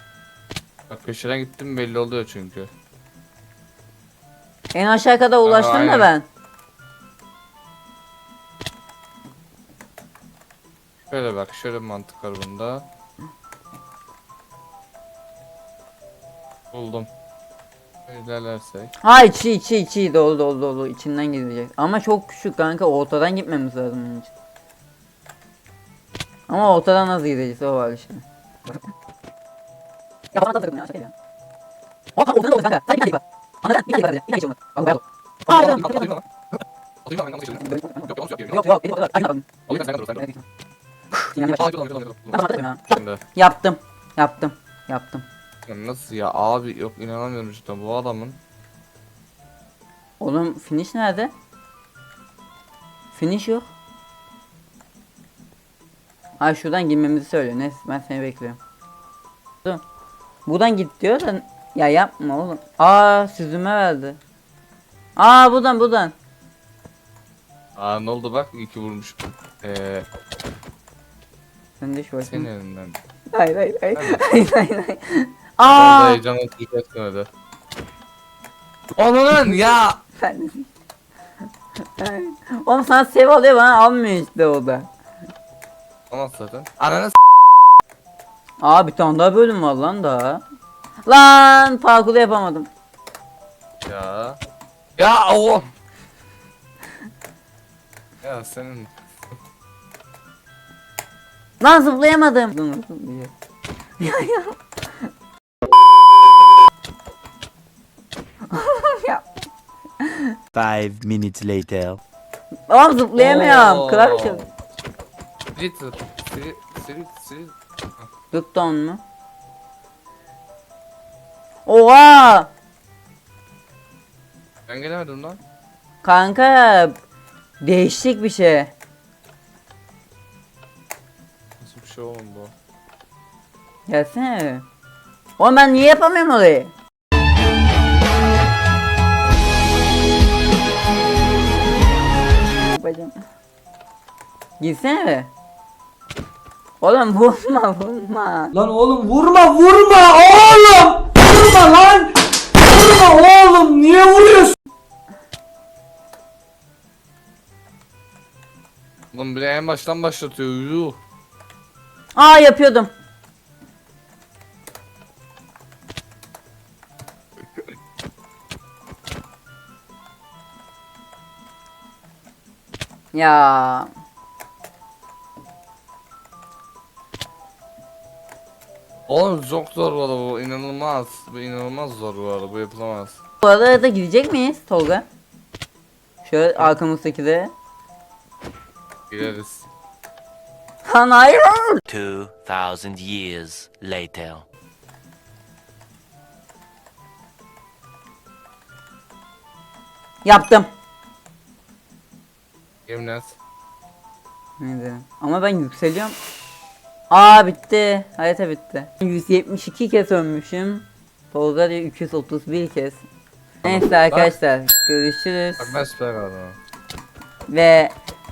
Bak peşinden gittim belli oluyor çünkü. En aşağı kadar ulaştım da aynen. ben. Şöyle bak şöyle bir mantık var bunda. Buldum. İlerlersek. Ha içi içi içi dolu dolu dolu içinden gidecek. Ama çok küçük kanka ortadan gitmemiz lazım bunun için. Ama ortadan nasıl gideceğiz o var işte. ya bana takıldım ya şaka ya. Orta ortadan olacak kanka. Sadece bir tane bak. Anladın? Bir tane var. Bir tane şey olmaz. Al bayal. Aa yok yok yok. Yok yok benim o kadar. Aynı adamım. Sinan yavaş. Ben sana takıldım ya. Şimdi. Yaptım. Yaptım. Yaptım. Ya Nasıl ya abi yok inanamıyorum cidden bu adamın. Oğlum finish nerede? Finish yok. Ha şuradan girmemizi söylüyor. Neyse ben seni bekliyorum. Dur. Buradan git diyor da ya yapma oğlum. Aa süzüme verdi. Aa buradan buradan. Aa ne oldu bak iyi ki vurmuş. Eee Sen de şu senin bakayım. elinden. Hayır hayır hayır. Hayır hayır hayır. Aa. Aa. Heyecanla tüketmedi. Onun ya. Sen. Oğlum sana sev alıyor bana almıyor işte o da. Ama zaten. Ananı s- Aa bir tane daha bölüm var lan daha. Lan parkuru yapamadım. ya. Ya o. Ya senin. Lan zıplayamadım. Ya. ya. Five minutes later. Oğlum zıplayamıyorum. Oo. Klavye. Street, street, street, street. Onu mu? Oha! Ben gelemedim lan. Kanka değişik bir şey. Nasıl bir şey oğlum bu? Gelsene. Oğlum ben niye yapamıyorum orayı? Yapacağım. Gitsene be. Oğlum vurma vurma. Lan oğlum vurma vurma oğlum! Vurma lan! Vurma oğlum niye vuruyorsun? Oğlum bile en baştan başlatıyor. Yuh. Aa yapıyordum. Ya Oğlum çok zor bu arada bu inanılmaz. Bu inanılmaz zor bu arada bu yapılamaz. bu arada da gidecek miyiz Tolga? Şöyle arkamızdaki de. Gireriz. Lan hayır. Two thousand years later. Yaptım. Et. Neydi? Ama ben yükseliyorum. Aa bitti. Harita bitti. 172 kez ölmüşüm. Tolga diyor 231 kez. Neyse arkadaşlar görüşürüz Bak ben süper ve